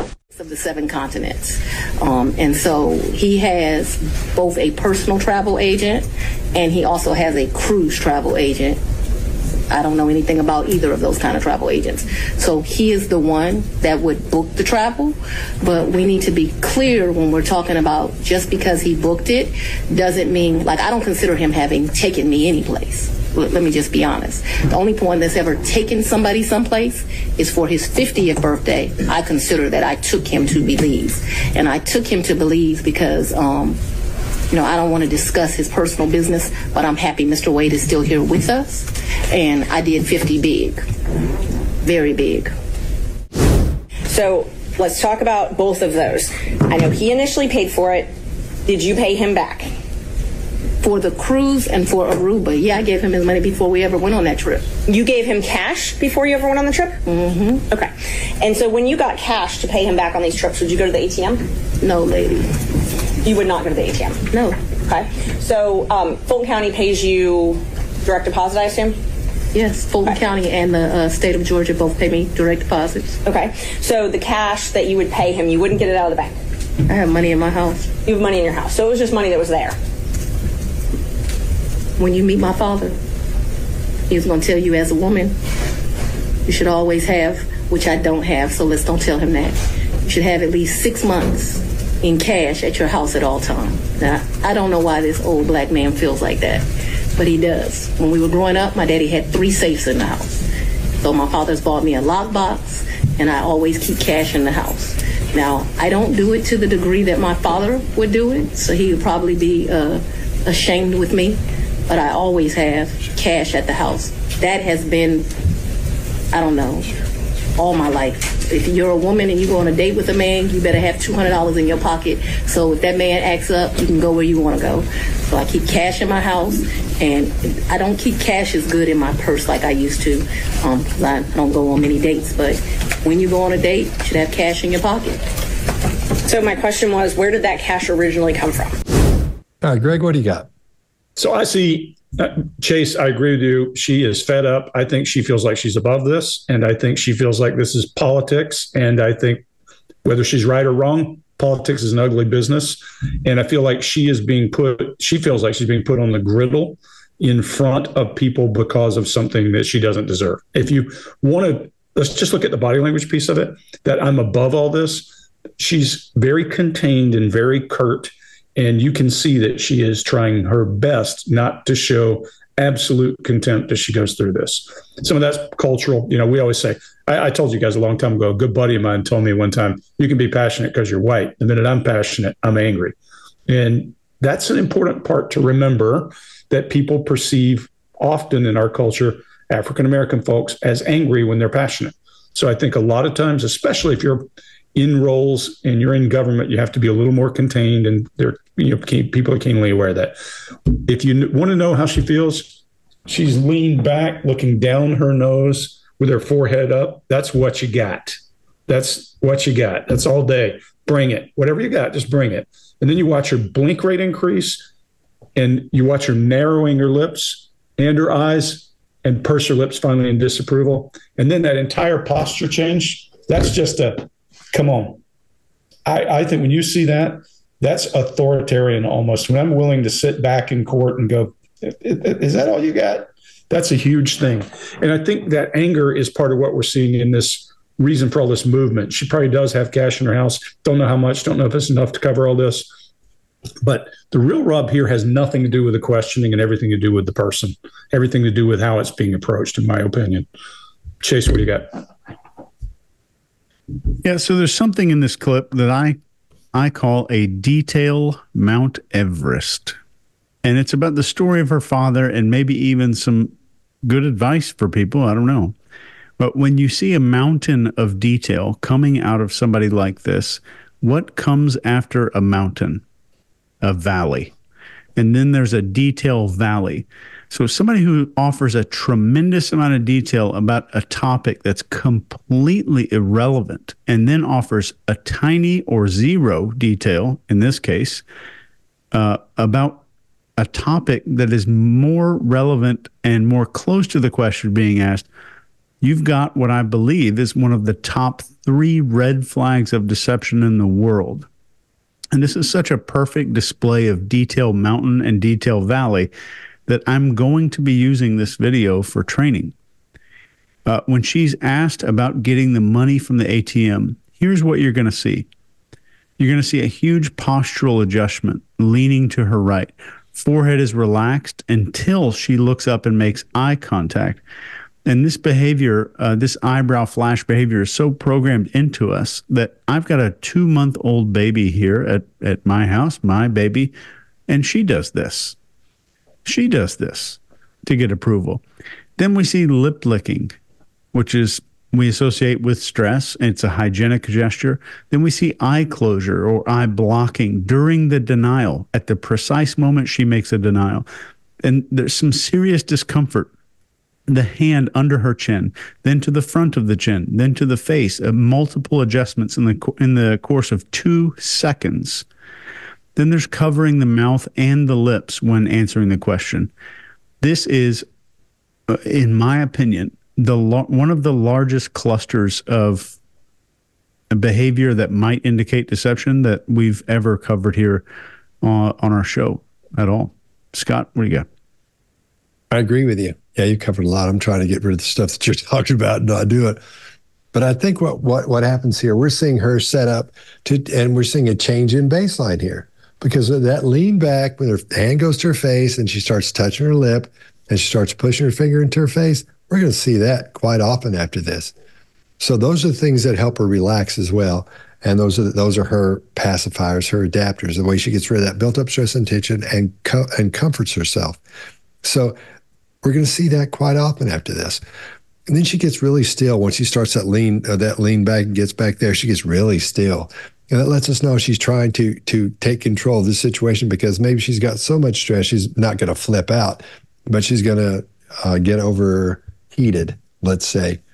of the seven continents. Um, and so he has both a personal travel agent and he also has a cruise travel agent I don't know anything about either of those kind of travel agents. So he is the one that would book the travel, but we need to be clear when we're talking about just because he booked it doesn't mean, like, I don't consider him having taken me anyplace. Let me just be honest. The only point that's ever taken somebody someplace is for his 50th birthday. I consider that I took him to Belize. And I took him to Belize because um, you know, I don't want to discuss his personal business, but I'm happy Mr. Wade is still here with us. And I did 50 big, very big. So let's talk about both of those. I know he initially paid for it. Did you pay him back? For the cruise and for Aruba, yeah, I gave him his money before we ever went on that trip. You gave him cash before you ever went on the trip? Mm-hmm. Okay. And so when you got cash to pay him back on these trips, would you go to the ATM? No, lady. You would not go to the ATM? No. Okay. So um, Fulton County pays you direct deposit, I assume? Yes, Fulton Okay. County and the uh, state of Georgia both pay me direct deposits. Okay. So the cash that you would pay him, you wouldn't get it out of the bank. I have money in my house. You have money in your house. So it was just money that was there. When you meet my father, he's going to tell you as a woman, you should always have, which I don't have, so let's don't tell him that. You should have at least six months in cash at your house at all times. Now, I don't know why this old black man feels like that, but he does. When we were growing up, my daddy had three safes in the house. So my father's bought me a lockbox, and I always keep cash in the house. Now, I don't do it to the degree that my father would do it, so he would probably be uh, ashamed with me, but I always have cash at the house. That has been, I don't know, all my life. If you're a woman and you go on a date with a man, you better have $200 in your pocket. So if that man acts up, you can go where you want to go. So I keep cash in my house, and I don't keep cash as good in my purse like I used to, um, 'cause I don't go on many dates. But when you go on a date, you should have cash in your pocket. So my question was, where did that cash originally come from? All right, Greg, what do you got? So I see uh, Chase. I agree with you. She is fed up. I think she feels like she's above this, and I think she feels like this is politics. And I think whether she's right or wrong, politics is an ugly business. And I feel like she is being put. She feels like she's being put on the griddle in front of people because of something that she doesn't deserve. If you want to, let's just look at the body language piece of it. That I'm above all this. She's very contained and very curt and you can see that she is trying her best not to show absolute contempt as she goes through this. Some of that's cultural. You know, we always say, I, I told you guys a long time ago, a good buddy of mine told me one time, you can be passionate because you're white. The minute I'm passionate, I'm angry. And that's an important part to remember that people perceive often in our culture, African American folks, as angry when they're passionate. So I think a lot of times, especially if you're in roles and you're in government, you have to be a little more contained, and there, you know, people are keenly aware of that. If you want to know how she feels, she's leaned back, looking down her nose with her forehead up. That's what you got. That's what you got. That's all day. Bring it. Whatever you got, just bring it. And then you watch her blink rate increase, and you watch her narrowing her lips and her eyes, and purse her lips finally in disapproval. And then that entire posture change. That's just a come on. I, I think when you see that, that's authoritarian almost. When I'm willing to sit back in court and go, is that all you got? That's a huge thing. And I think that anger is part of what we're seeing in this reason for all this movement. She probably does have cash in her house. Don't know how much, don't know if it's enough to cover all this. But the real rub here has nothing to do with the questioning and everything to do with the person, everything to do with how it's being approached, in my opinion. Chase, what do you got? Yeah, so there's something in this clip that I I call a detail Mount Everest. And it's about the story of her father and maybe even some good advice for people, I don't know. But when you see a mountain of detail coming out of somebody like this, what comes after a mountain? A valley. And then there's a detail valley. So somebody who offers a tremendous amount of detail about a topic that's completely irrelevant and then offers a tiny or zero detail in this case uh, about a topic that is more relevant and more close to the question being asked, you've got what I believe is one of the top three red flags of deception in the world. And this is such a perfect display of detail mountain and detail valley that I'm going to be using this video for training. Uh, when she's asked about getting the money from the ATM, here's what you're going to see. You're going to see a huge postural adjustment, leaning to her right. Forehead is relaxed until she looks up and makes eye contact. And this behavior, uh, this eyebrow flash behavior, is so programmed into us that I've got a two month old baby here at, at my house, my baby, and she does this. She does this to get approval. Then we see lip licking, which is we associate with stress. It's a hygienic gesture. Then we see eye closure or eye blocking during the denial at the precise moment she makes a denial. And there's some serious discomfort. The hand under her chin, then to the front of the chin, then to the face, uh, multiple adjustments in the in the course of two seconds. Then there's covering the mouth and the lips when answering the question. This is, uh, in my opinion, the one of the largest clusters of behavior that might indicate deception that we've ever covered here uh, on our show at all. Scott, what do you got? I agree with you. Yeah, you covered a lot. I'm trying to get rid of the stuff that you're talking about and not do it. But I think what what what happens here, we're seeing her set up to, and we're seeing a change in baseline here because of that lean back when her hand goes to her face and she starts touching her lip and she starts pushing her finger into her face. We're going to see that quite often after this. So those are things that help her relax as well. And those are those are her pacifiers, her adapters, the way she gets rid of that built up stress and tension and co- and comforts herself. So we're going to see that quite often after this. And then she gets really still once she starts that lean uh, that lean back and gets back there. She gets really still, and that lets us know she's trying to to take control of the situation because maybe she's got so much stress she's not going to flip out, but she's going to uh, get overheated. Let's say,